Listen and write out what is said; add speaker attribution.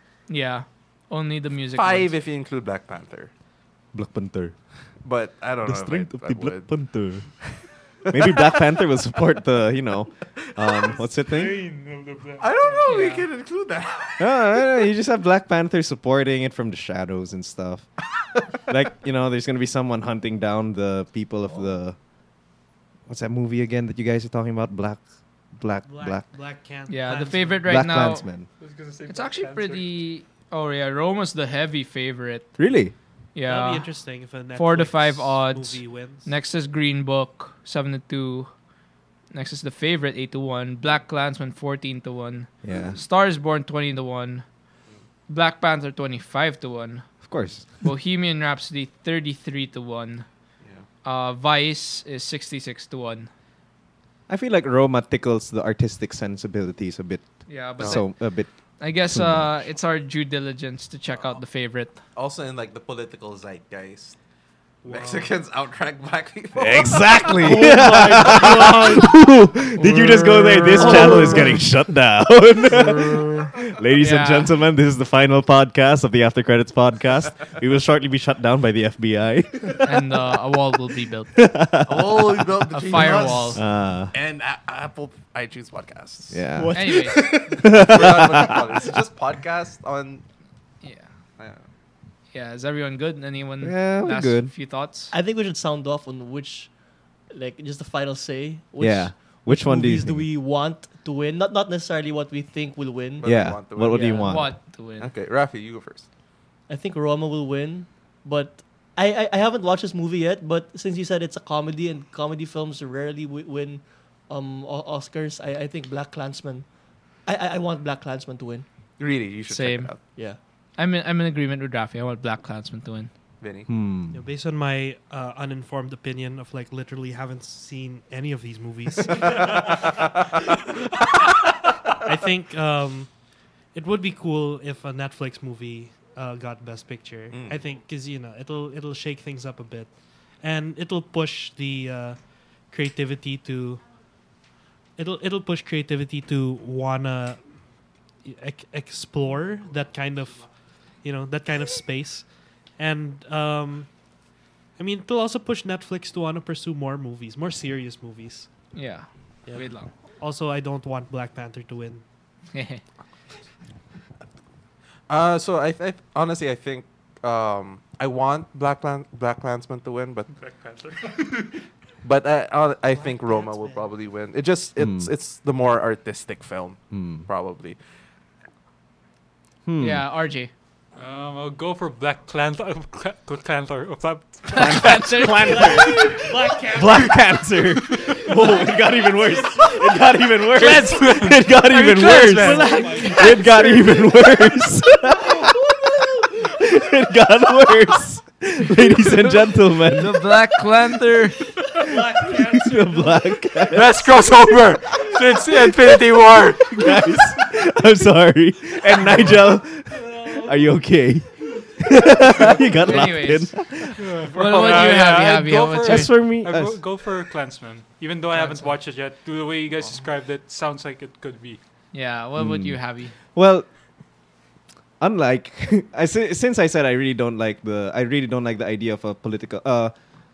Speaker 1: Yeah, only the music.
Speaker 2: Five,
Speaker 1: ones.
Speaker 2: if you include Black Panther.
Speaker 3: Black Panther.
Speaker 2: But I don't
Speaker 3: the
Speaker 2: know.
Speaker 3: strength
Speaker 2: if
Speaker 3: of
Speaker 2: I,
Speaker 3: the
Speaker 2: I
Speaker 3: Black
Speaker 2: would.
Speaker 3: Panther. Maybe Black Panther will support the, you know, um, what's the thing?
Speaker 2: I don't know.
Speaker 1: Yeah.
Speaker 2: We can include that.
Speaker 3: No, no, no, you just have Black Panther supporting it from the shadows and stuff. like, you know, there's going to be someone hunting down the people of the. What's that movie again that you guys are talking about? Black. Black. Black.
Speaker 4: black
Speaker 3: Black,
Speaker 4: black can.
Speaker 1: yeah, the
Speaker 4: Klansman.
Speaker 1: favorite right
Speaker 3: Black
Speaker 1: now.
Speaker 3: Klansman.
Speaker 1: It's actually pretty. Oh yeah, Roma's the heavy favorite.
Speaker 3: Really?
Speaker 4: That'd be
Speaker 1: Yeah.
Speaker 4: interesting if a Netflix
Speaker 1: Four to five odds.
Speaker 4: movie wins.
Speaker 1: Next is Green Book seven to two. Next is the favorite eight to one. Black Klansman fourteen to one.
Speaker 3: Yeah.
Speaker 1: Star is Born twenty to one. Black Panther twenty five to one.
Speaker 3: Of course.
Speaker 1: Bohemian Rhapsody thirty three to one. Uh, Vice is sixty six to one.
Speaker 3: I feel like Roma tickles the artistic sensibilities a bit.
Speaker 1: Yeah, but
Speaker 3: So, a bit.
Speaker 1: I guess
Speaker 3: too
Speaker 1: uh, it's our due diligence to check out the favorite.
Speaker 2: Also, in like the political zeitgeist, Mexicans outrank black people.
Speaker 3: Exactly. Did you just go there? This channel is getting shut down. Ladies
Speaker 1: Yeah.
Speaker 3: and gentlemen, this is the final podcast of the After Credits podcast. We will shortly be shut down by the FBI.
Speaker 1: and uh, a wall will be built.
Speaker 2: Oh, you know, between
Speaker 1: firewall.
Speaker 2: us
Speaker 3: Ah,
Speaker 2: And a- Apple iTunes podcasts.
Speaker 3: yeah.
Speaker 5: What?
Speaker 1: Anyways,
Speaker 2: I forgot what they call it. Is it just podcast on.
Speaker 1: yeah,
Speaker 2: I don't know.
Speaker 1: yeah. Is everyone good? Anyone?
Speaker 3: Yeah, we're
Speaker 1: last
Speaker 3: good.
Speaker 1: Few thoughts.
Speaker 5: I think we should sound off on which, like, just the final say. Which
Speaker 3: yeah. Which one do you
Speaker 5: movies do
Speaker 3: think?
Speaker 5: we want to win? Not not necessarily what we think will win.
Speaker 2: But-
Speaker 3: yeah.
Speaker 2: want to
Speaker 3: What
Speaker 2: win.
Speaker 3: would you
Speaker 5: Yeah.
Speaker 3: want?
Speaker 1: What to win?
Speaker 2: Okay, Rafi, you go first.
Speaker 5: I think Roma will win, but I, I, I haven't watched this movie yet. But since you said it's a comedy and comedy films rarely w- win um, o- Oscars, I, I think Black Klansman. I, I, I want Black Klansman to win.
Speaker 2: Really, you should
Speaker 1: Same.
Speaker 2: check it out.
Speaker 5: Yeah.
Speaker 1: I'm in, I'm in agreement with Rafi. I want Black Klansman to win.
Speaker 2: Vinny.
Speaker 3: Hmm.
Speaker 4: Yeah, based on my uh, uninformed opinion of like literally haven't seen any of these movies. I think um, It would be cool if a Netflix movie uh, got Best Picture.
Speaker 2: Mm.
Speaker 4: I think because you know it'll it'll shake things up a bit, and it'll push the uh, creativity to. It'll it'll push creativity to wanna ec- explore that kind of, you know, that kind of space, and um, I mean it'll also push Netflix to wanna pursue more movies, more serious movies.
Speaker 1: Yeah.
Speaker 4: Yeah.
Speaker 1: Wait lang.
Speaker 4: Also, I don't want Black Panther to win.
Speaker 2: Uh, so I, th- I th- honestly I think um, I want Black Lan- Black Klansman to win, but
Speaker 6: Black Panther.
Speaker 2: but I I- I think
Speaker 4: Black
Speaker 2: Roma will
Speaker 4: Klansman.
Speaker 2: probably win. It just it's
Speaker 3: Hmm.
Speaker 2: it's the more artistic film
Speaker 3: Hmm.
Speaker 2: probably.
Speaker 3: Hmm.
Speaker 1: Yeah, RJ.
Speaker 6: Um, I'll go for Black Panther. Black Panther.
Speaker 1: Panther.
Speaker 3: Black Panther. Whoa, Oh, it got even worse. It got even worse. It got even worse. It got even worse. it got worse. Ladies and gentlemen,
Speaker 1: the Black Panther.
Speaker 3: the black
Speaker 6: Let's crossover since Infinity War.
Speaker 3: guys. I'm sorry. And Nigel, are you okay? you got laughed in.
Speaker 1: Anyways. What, what do you have? You have, you have what's
Speaker 6: for-
Speaker 3: As for me, uh,
Speaker 6: I
Speaker 3: as-
Speaker 6: go, go for Clansman, even though I haven't
Speaker 1: Klansman.
Speaker 6: watched it yet. The way you guys described it sounds like it could be.
Speaker 1: Yeah, what would
Speaker 3: Hmm.
Speaker 1: you have? E?
Speaker 3: Well, unlike I si- since I said I really don't like the I really don't like the idea of a political uh